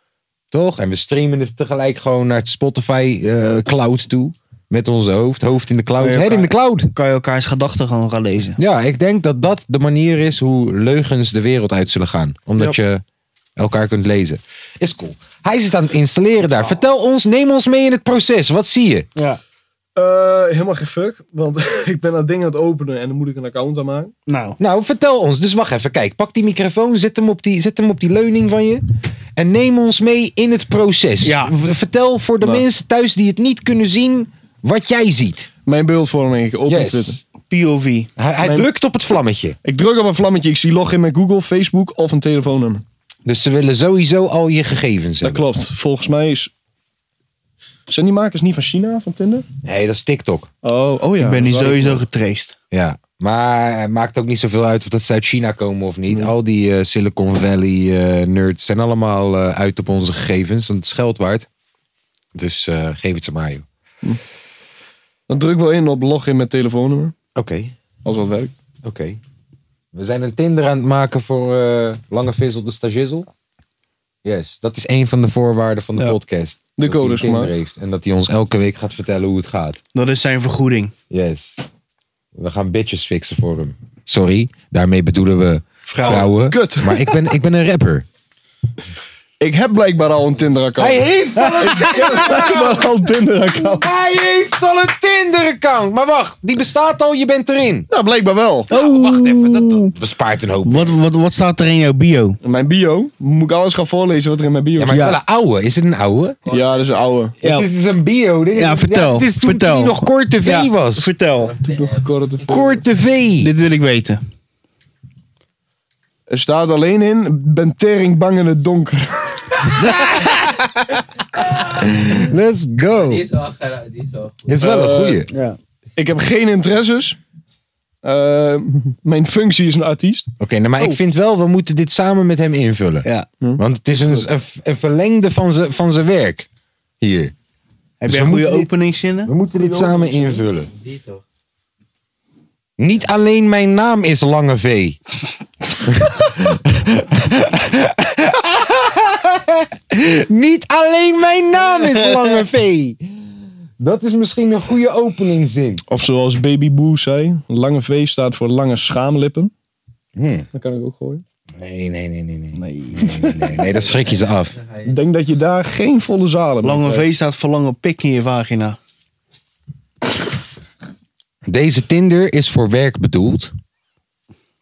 Toch? En we streamen het tegelijk gewoon naar het Spotify eh, cloud toe. Met onze hoofd. Hoofd in de cloud. Head in de cloud. Kan je elkaars gedachten gewoon gaan lezen. Ja, ik denk dat dat de manier is hoe leugens de wereld uit zullen gaan. Omdat je elkaar kunt lezen. Is cool. Hij zit aan het installeren daar. Vertel ons, neem ons mee in het proces. Wat zie je? Ja. Eh, helemaal geen fuck, want ik ben dat ding aan het openen en dan moet ik een account aanmaken. Nou, Nou, vertel ons. Dus wacht even. Kijk, pak die microfoon, zet hem op die, zet hem op die leuning van je. En neem ons mee in het proces. Ja. V- Vertel voor de mensen thuis die het niet kunnen zien, wat jij ziet. Mijn beeldvorming, ik open Yes. Twitter. POV. Hij, hij Mijn- drukt op het vlammetje. Ik druk op een vlammetje, ik zie login met Google, Facebook of een telefoonnummer. Dus ze willen sowieso al je gegevens Dat hebben. klopt. Volgens mij is... Zijn die makers niet van China, van Tinder? Nee, dat is TikTok. Oh, oh ja. Ik ben die dat weet ik sowieso nog. getraced. Ja, maar het maakt ook niet zoveel uit of dat ze uit China komen of niet. Al die eh, Silicon Valley eh, nerds zijn allemaal eh, uit op onze gegevens, want het is geld waard. Dus eh, geef het ze maar, joh. Dan druk wel in op login met telefoonnummer, Oké, als dat werkt. oké. We zijn een Tinder aan het maken voor eh, Lange Vissel de Stagizel. Yes, dat is een van de voorwaarden van de podcast. De Dat hij codes Tinder gemaakt. heeft en dat hij ons elke week gaat vertellen hoe het gaat. Dat is zijn vergoeding. Yes. We gaan bitches fixen voor hem. Sorry, daarmee bedoelen we vrouwen. Kut. Maar ik ben, ik ben een rapper. Ik heb blijkbaar al een Tinder-account. Hij heeft al een, blijkbaar al een Tinder-account. hij heeft al een Tinder-account. Maar wacht, die bestaat al, je bent erin. Nou, blijkbaar wel. wacht even, dat, bespaart een hoop. Wat, wat, wat staat er in jouw bio? In Mijn bio, moet ik alles gaan voorlezen wat er in mijn bio Ja, maar staat. het is wel een ouwe. Is het een ouwe? Ja, dat is een oude. Ja, Het is een bio. Dit is- Ja, vertel, dit is toen vertel. die nog Kort TV Ja, was. vertel. Kort TV. Dit wil ik weten. Er staat alleen in, ben tering bang in het donker. Let's go. Die is wel, ge- die is wel goed. Dit is wel een goeie. Ja. Eh, Ik heb geen interesses. Eh, mijn functie is een artiest. Oké, nou, maar ik vind wel, we moeten dit samen met hem invullen. ja. Want het is een, een, een verlengde van zijn van zijn werk. Hier. Heb Dus jij we goede moeten dit- openingszinnen? We moeten dit samen invullen. Die toch? Niet alleen mijn naam is Lange V. Niet alleen mijn naam is Lange V. Dat is misschien een goede openingzin. Of zoals Baby Boo zei, lange V staat voor lange schaamlippen. Hmm. Dat kan ik ook gooien. Nee, nee, nee, nee. Nee, nee, nee, nee, nee, dat schrik je ze af. Ik denk dat je daar geen volle zalen mee Lange krijgt. V staat voor lange pik in je vagina. Deze Tinder is voor werk bedoeld.